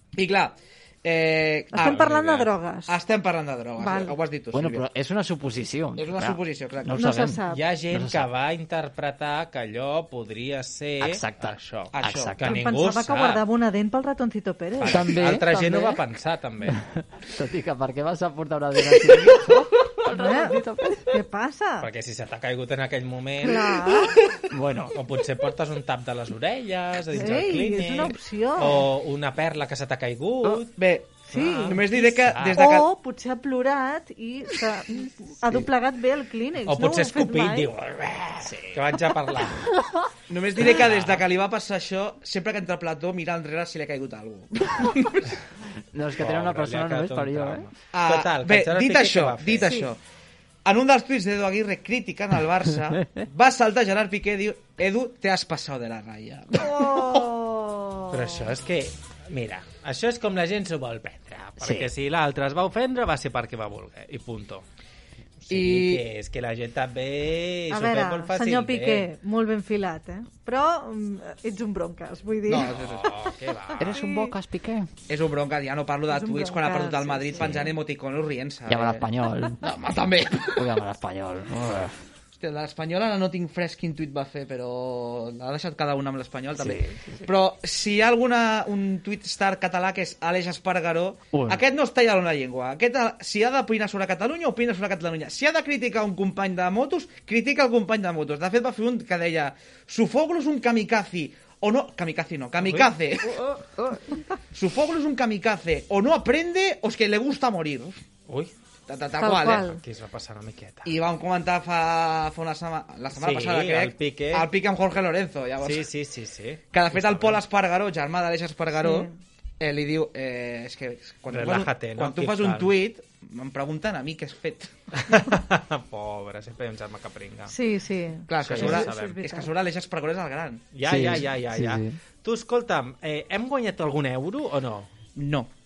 I clar, eh, Estem ah, parlant de idea. drogues. estem parlant de drogues. Val. Ho has dit tu, Bueno, Sílvia. però és una suposició. És una Clar, suposició, exacte. No ho No se sabem. sap. Hi ha gent No se que sap. va interpretar que allò podria ser Exacte. això. Això. Que Exacte. Em ningú pensava sap. que guardava una dent pel ratoncito Pérez. Vale. També, Altra gent ho també. va pensar, també. Tot i que per què vas a portar una dent al Chiringuito? El ratoncito Pérez. Eh? Què passa? Perquè si se t'ha caigut en aquell moment... Clar. Bueno, O potser portes un tap de les orelles, a dins del Ei, clínic... és una opció. Oh, O una perla que se t'ha caigut... Bé, Ah, Sí. Oh. només diré que Ah. des de que... O potser ha plorat i s'ha ha doblegat bé el clínex. O potser no ho han fet escopit, mai. diu... "Uah", que vaig a parlar. Només diré que des de que li va passar això, sempre que entra al plató, mira enrere si li ha caigut alguna cosa. Doncs que tenen una persona només per jo, eh? Ah, Total, bé, Cancelara dit Piqué això, què va fer? dit això, en un dels tuits d'Edu Aguirre criticant el Barça, va saltar Gerard Piqué i diu Edu, te has passado de la raya. Oh! Però això és que... Mira, això és com la gent s'ho vol prendre. Perquè Sí. si l'altre es va ofendre, va ser perquè va voler. I punto. O sigui I- que és que la gent també A s'ho veure, pren molt fàcil. eh? senyor Piqué, molt ben filat, eh? Però mm, ets un bronques, vull dir. No, No, és, Oh, què va. Eres un bocas, Piqué. és un bronca, ja no parlo de És un tuits quan ha bronca, perdut el sí, Madrid sí. penjant emoticonos rient-se. Llama eh? l'espanyol. No, home, també. Ui, llama l'espanyol. Uf. Hòstia, l'Espanyol ara no tinc fresc quin tuit va fer, però l'ha deixat cada un amb l'Espanyol també. Sí, sí, sí. Però si hi ha alguna, un tuit star català que és Aleix Espargaró, Ui. aquest no es talla una llengua. Aquest, eh, si ha d'opinar sobre Catalunya, opina sobre Catalunya. Si ha de criticar un company de motos, critica el company de motos. De fet, va fer un que deia Sofoglu és un kamikaze, o no, kamikaze no, kamikaze. oh, Sofoglu és un kamikaze, o no aprende, o es que le gusta morir. Ui, Ta, ta, ta, Tal qual, qual. eh? aquí es va passar una miqueta. I vam comentar fa, fa una setmana, la Sí, setmana passada, crec, el Piqué. el Piqué amb Jorge Lorenzo, llavors. Sí, sí, sí, sí. Que, de fet, el Pol Espargaró, germà d'Aleix Espargaró, eh, li diu... Eh, és que quan tu Relájate, fas no? un, Quan tu Keep fas un calm. tuit, em pregunten a mi què has fet. Pobre, sempre hi ha un germà que pringa. Sí, sí. Clar, és que Sí, a sobre, sí, sí, és veritat. és que a sobre Aleix Espargaró és el gran. Ja, Sí, ja, ja, ja, sí, ja. sí. Tu, escolta'm, eh, hem guanyat algun euro o no? No.